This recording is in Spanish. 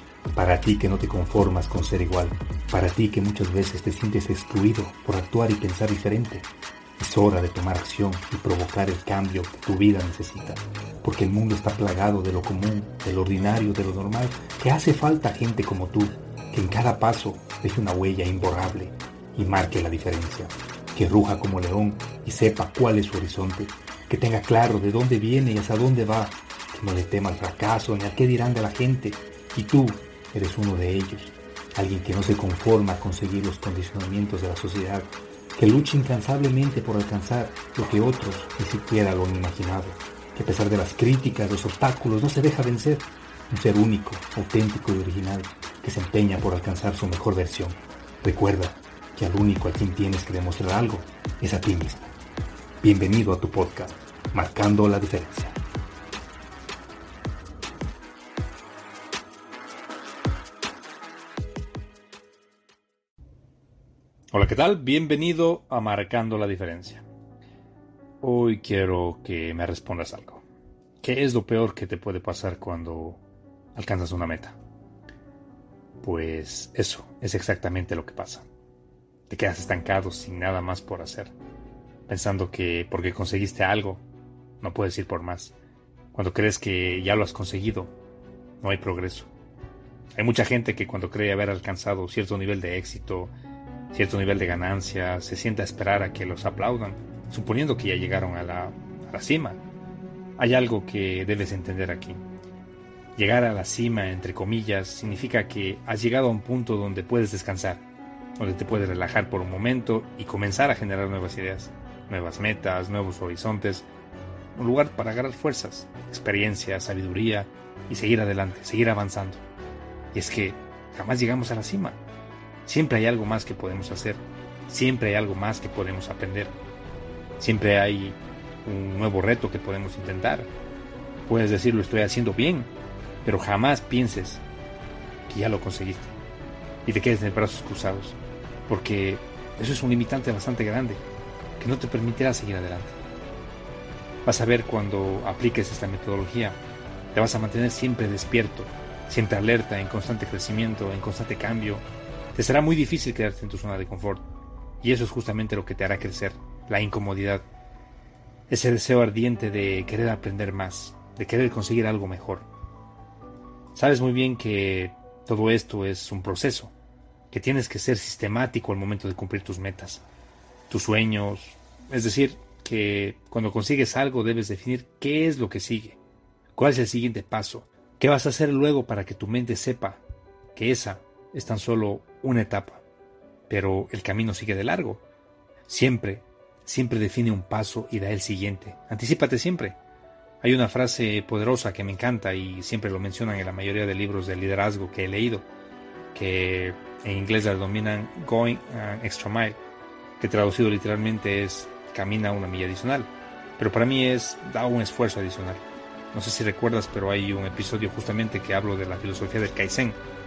Para ti que no te conformas con ser igual. Para ti que muchas veces te sientes excluido por actuar y pensar diferente. Es hora de tomar acción y provocar el cambio que tu vida necesita. Porque el mundo está plagado de lo común, de lo ordinario, de lo normal, que hace falta gente como tú, que en cada paso deje una huella imborrable y marque la diferencia que ruja como león y sepa cuál es su horizonte, que tenga claro de dónde viene y hacia dónde va, que no le tema al fracaso ni a qué dirán de la gente, y tú eres uno de ellos, alguien que no se conforma a conseguir los condicionamientos de la sociedad, que lucha incansablemente por alcanzar lo que otros ni siquiera lo han imaginado, que a pesar de las críticas, los obstáculos, no se deja vencer, un ser único, auténtico y original, que se empeña por alcanzar su mejor versión. Recuerda, que al único a quien tienes que demostrar algo es a ti mismo. Bienvenido a tu podcast, Marcando la Diferencia. Hola, ¿qué tal? Bienvenido a Marcando la Diferencia. Hoy quiero que me respondas algo. ¿Qué es lo peor que te puede pasar cuando alcanzas una meta? Pues eso es exactamente lo que pasa te quedas estancado sin nada más por hacer, pensando que porque conseguiste algo, no puedes ir por más. Cuando crees que ya lo has conseguido, no hay progreso. Hay mucha gente que cuando cree haber alcanzado cierto nivel de éxito, cierto nivel de ganancia, se sienta a esperar a que los aplaudan, suponiendo que ya llegaron a la, a la cima. Hay algo que debes entender aquí. Llegar a la cima, entre comillas, significa que has llegado a un punto donde puedes descansar donde te puedes relajar por un momento y comenzar a generar nuevas ideas, nuevas metas, nuevos horizontes, un lugar para agarrar fuerzas, experiencia, sabiduría y seguir adelante, seguir avanzando. Y es que jamás llegamos a la cima. Siempre hay algo más que podemos hacer, siempre hay algo más que podemos aprender, siempre hay un nuevo reto que podemos intentar. Puedes decir lo estoy haciendo bien, pero jamás pienses que ya lo conseguiste y te quedes de brazos cruzados porque eso es un limitante bastante grande que no te permitirá seguir adelante. Vas a ver cuando apliques esta metodología, te vas a mantener siempre despierto, siempre alerta, en constante crecimiento, en constante cambio. Te será muy difícil quedarte en tu zona de confort y eso es justamente lo que te hará crecer, la incomodidad. Ese deseo ardiente de querer aprender más, de querer conseguir algo mejor. Sabes muy bien que todo esto es un proceso, que tienes que ser sistemático al momento de cumplir tus metas, tus sueños. Es decir, que cuando consigues algo debes definir qué es lo que sigue, cuál es el siguiente paso, qué vas a hacer luego para que tu mente sepa que esa es tan solo una etapa, pero el camino sigue de largo. Siempre, siempre define un paso y da el siguiente. Anticípate siempre. Hay una frase poderosa que me encanta y siempre lo mencionan en la mayoría de libros de liderazgo que he leído, que en inglés la denominan Going an Extra Mile, que traducido literalmente es camina una milla adicional. Pero para mí es da un esfuerzo adicional. No sé si recuerdas, pero hay un episodio justamente que hablo de la filosofía del Kaizen,